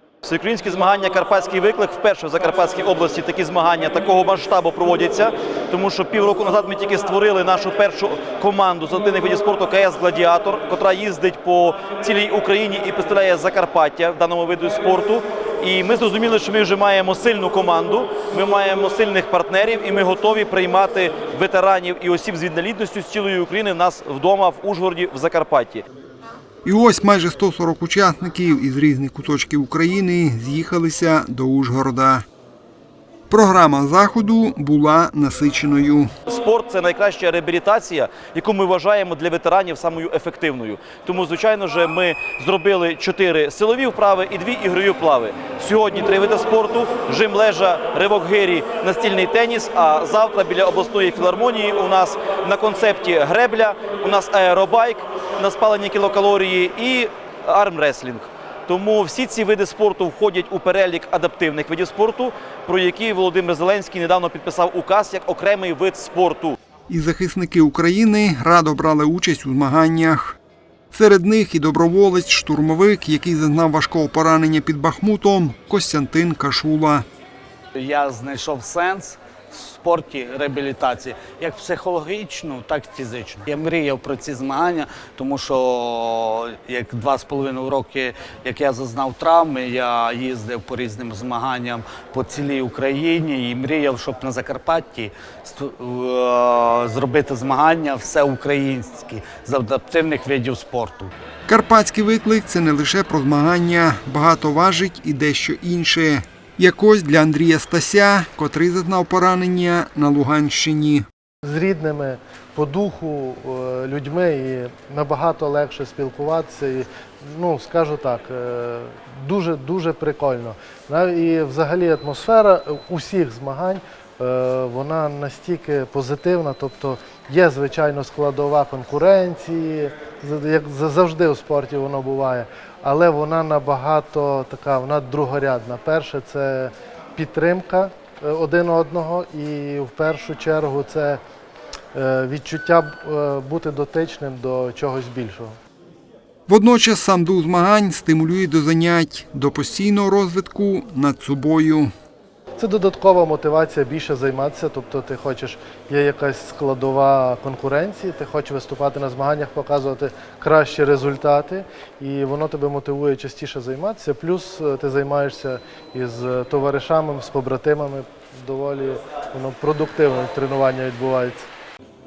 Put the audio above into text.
Всеукраїнські змагання Карпатський виклик вперше в Закарпатській області такі змагання такого масштабу проводяться, тому що півроку назад ми тільки створили нашу першу команду з один видів спорту КС Гладіатор, котра їздить по цілій Україні і представляє Закарпаття в даному виду спорту. І ми зрозуміли, що ми вже маємо сильну команду, ми маємо сильних партнерів, і ми готові приймати ветеранів і осіб з інвалідністю з цілої України в нас вдома в Ужгороді в Закарпатті. І ось майже 140 учасників із різних куточків України з'їхалися до Ужгорода. Програма заходу була насиченою. Спорт це найкраща реабілітація, яку ми вважаємо для ветеранів самою ефективною. Тому, звичайно ж, ми зробили чотири силові вправи і дві ігрові вправи. Сьогодні три види спорту: жим лежа, ривок гирі, настільний теніс. А завтра біля обласної філармонії у нас на концепті гребля, у нас аеробайк на спалення кілокалорії і армреслінг. Тому всі ці види спорту входять у перелік адаптивних видів спорту, про які Володимир Зеленський недавно підписав указ як окремий вид спорту. І захисники України радо брали участь у змаганнях. Серед них і доброволець, штурмовик, який зазнав важкого поранення під Бахмутом, Костянтин Кашула. Я знайшов сенс спорті реабілітації, як психологічну, так і фізичну. Я мріяв про ці змагання, тому що як два з половиною роки, як я зазнав травми, я їздив по різним змаганням по цілій Україні і мріяв, щоб на Закарпатті е, зробити змагання все українські з адаптивних видів спорту. Карпатський виклик це не лише про змагання, багато важить і дещо інше. Якось для Андрія Стася, котрий зазнав поранення на Луганщині. з рідними по духу е, людьми і набагато легше спілкуватися. І, ну, скажу так, е, дуже дуже прикольно. І взагалі атмосфера усіх змагань. Е, Вона настільки позитивна, тобто є звичайно складова конкуренції, як за- завжди у спорті воно буває, але вона набагато така, вона другорядна. Перше це підтримка е, один одного, і в першу чергу це е, відчуття бути дотичним до чогось більшого. Водночас сам дух змагань стимулює до занять, до постійного розвитку над собою. Це додаткова мотивація більше займатися. Тобто, ти хочеш, є якась складова конкуренції, ти хочеш виступати на змаганнях, показувати кращі результати, і воно тебе мотивує частіше займатися. Плюс е, ти займаєшся із товаришами, з побратимами. Доволі воно продуктивне тренування відбувається.